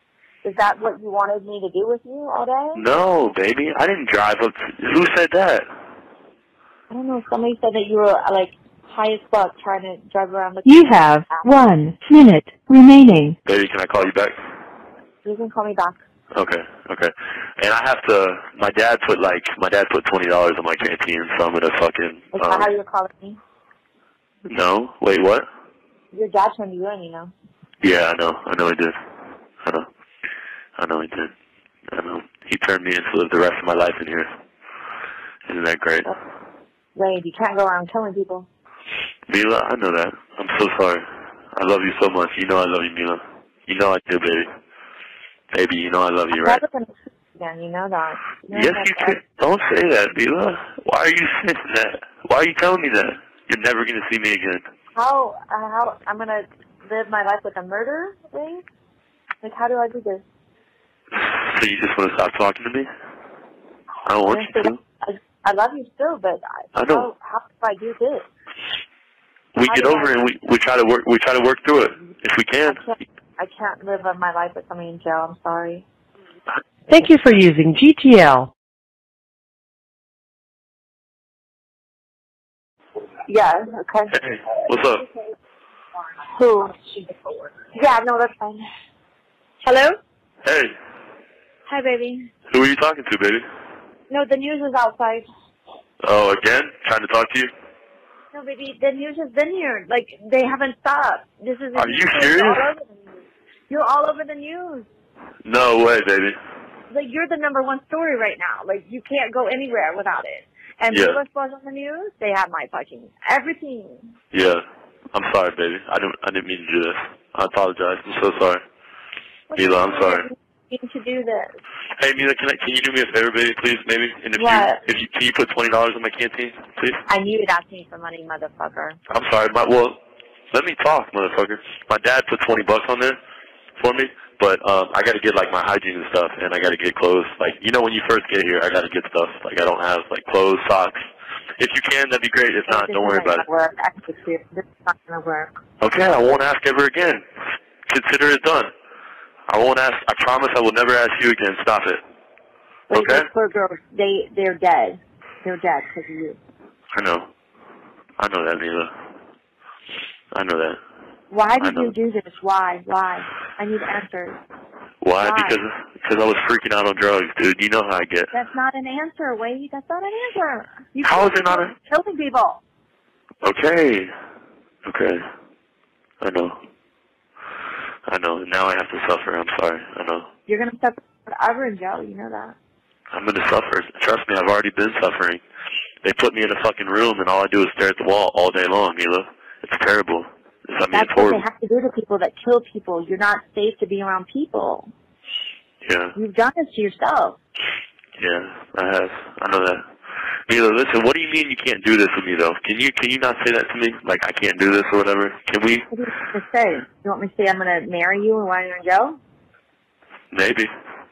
Is that what you wanted me to do with you all day? No, baby, I didn't drive up to, who said that? I don't know. Somebody said that you were like high as fuck trying to drive around looking. You have one minute remaining. Baby, can I call you back? You can call me back. Okay, okay. and I have to. My dad put like my dad put twenty dollars on my canteen, so I'm gonna fucking. Is that how Um, you're calling me? no, wait, what? Your dad turned you in, you know. Yeah, I know. I know he did. I know. I know he did. I know. He turned me in to live the rest of my life in here. Isn't that great? Wade, you can't go around killing people. Mila, I know that. I'm so sorry. I love you so much. You know I love you, Mila. You know I do, baby. Baby, you know I love you, I'm right? again, you know that. You know Yes, that, you can. Don't say that, Mila. Why are you saying that? Why are you telling me that? You're never going to see me again. How, uh, how, I'm gonna live my life with a murder, Wade? Like, how do I do this? So you just want to stop talking to me? I don't want you to. I, I love you still, but I, I know. How, how do I do this? We How get over I- it and we, we try to work we try to work through it if we can. I can't, I can't live my life with somebody in jail. I'm sorry. Thank you for using GTL. Yeah, okay. Hey, what's up? Who? Yeah, no, that's fine. Hello? Hey, Hi, baby. who are you talking to, baby? No, the news is outside. Oh, again? Trying to talk to you? No, baby, the news has been here. Like, they haven't stopped. This is. Are you it's serious? All over the news. You're all over the news. No way, baby. Like, you're the number one story right now. Like, you can't go anywhere without it. And Yeah. yeah. was on the news. They have my fucking everything. Yeah. I'm sorry, baby. I didn't I didn't mean to do this. I apologize. I'm so sorry. What Mila, I'm sorry. to do this. Hey Mila, can I, can you do me a favor, baby, please, maybe? And if What? you if you can you put twenty dollars in my canteen, please? I knew you'd ask me for money, motherfucker. I'm sorry, my well let me talk, motherfucker. My dad put twenty bucks on there for me, but um I gotta get like my hygiene and stuff and I gotta get clothes. Like you know when you first get here I gotta get stuff. Like I don't have like clothes, socks. If you can, that'd be great. If not, don't worry about it. Work. I can fix it. This is not gonna work. Okay, I won't ask ever again. Consider it done. I won't ask. I promise I will never ask you again. Stop it. Okay. poor girls, they they're dead. They're dead because of you. I know. I know that, Mila. I know that. Why did you do this? Why? Why? I need answers. Why? Why? Because because I was freaking out on drugs, dude. You know how I get. That's not an answer, Wade. That's not an answer. You How can't it not a- killing people? Okay. Okay. I know. I know. Now I have to suffer. I'm sorry. I know. You're gonna suffer forever in jail. You know that. I'm gonna suffer. Trust me, I've already been suffering. They put me in a fucking room and all I do is stare at the wall all day long, Mila. It's terrible. I mean, That's what they have to do to people that kill people. You're not safe to be around people. Yeah. You've done this to yourself. Yeah, I have. I know that. Mila, listen, what do you mean you can't do this with me though? Can you can you not say that to me? Like I can't do this or whatever? Can we? What do you want me to say? You want me to say I'm gonna marry you and you're in jail? Maybe.